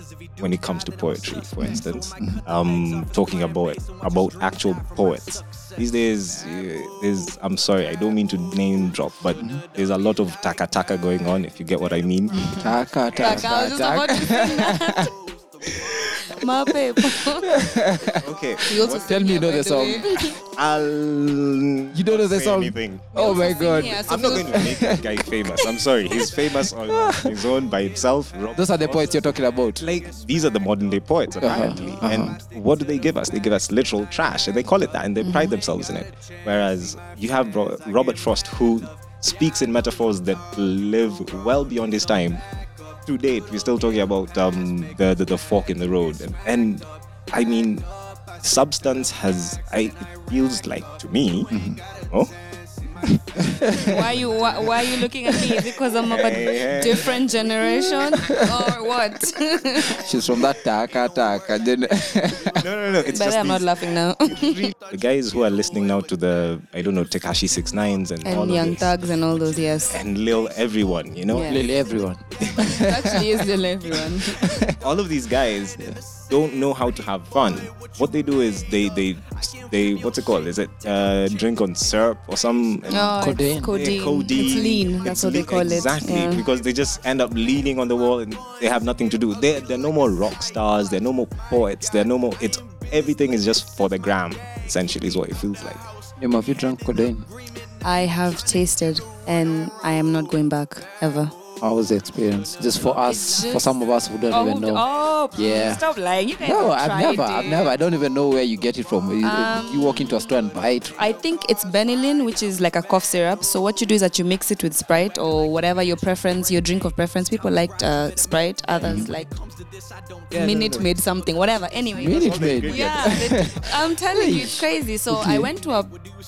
when it comes to poetry, for instance, Mm-hmm. um, talking about about actual poets. These days, uh, there's I'm sorry, I don't mean to name drop, but Mm-hmm. there's a lot of taka taka going on, if you get what I mean. Taka, Like, I taka, was just about taka. to sing that. My people. Okay, You also Tell sing me you here, know by the the song. way. I'll you don't know the song? Anything. Oh my sing god. here, so I'm not feel- going to make that guy famous. I'm sorry. He's famous on his own by himself. Rob- Those are Uh-huh. the poets you're talking about. Like, these are the modern day poets, apparently. And what do they give us? They give us literal trash, and they call it that, and Mm-hmm. they pride themselves in it. Whereas you have Ro- Robert Frost, who speaks in metaphors that live well beyond his time. To date, we're still talking about um, the, the, the fork in the road. And, and I mean, Mm-hmm. substance has, I, it feels like to me, oh, Why you why, why are you looking at me? Is it because I'm of a different generation or what? She's from that taka taka. Then No, no, no. It's But just I'm not these, laughing now. the guys who are listening now to the I don't know Tekashi 69s and, all and of Young this. Thugs and all those. Yes, and Lil everyone, you know? Yeah. Lily, everyone. actually, is little everyone. all of these guys don't know how to have fun. What they do is they they they what's it called? Is it uh, drink on syrup or some No, Codeine. Oh, It's codeine. It's lean. It's That's what they lean- call exactly, it. Yeah. because they just end up leaning on the wall and they have nothing to do. They they're no more rock stars. They're no more poets. They're no more. It's everything is just for the gram. Essentially, is what it feels like. Name, have you drunk codeine? I have tasted, and I am not going back ever. How was the experience? Just for us, It's for some of us who don't even know. Oh, Yeah. Stop lying. You guys No, have I've tried never, I've it. never. I don't even know where you get it from. You- Um, you walk into a store and buy it. I think it's Benylin, which is like a cough syrup. So what you do is that you mix it with Sprite or whatever your preference, your drink of preference. People liked uh, Sprite, Mm. others like Minute Maid something, whatever. Anyway, Minute Maid. yeah, they- I'm telling you, it's crazy. So I went to a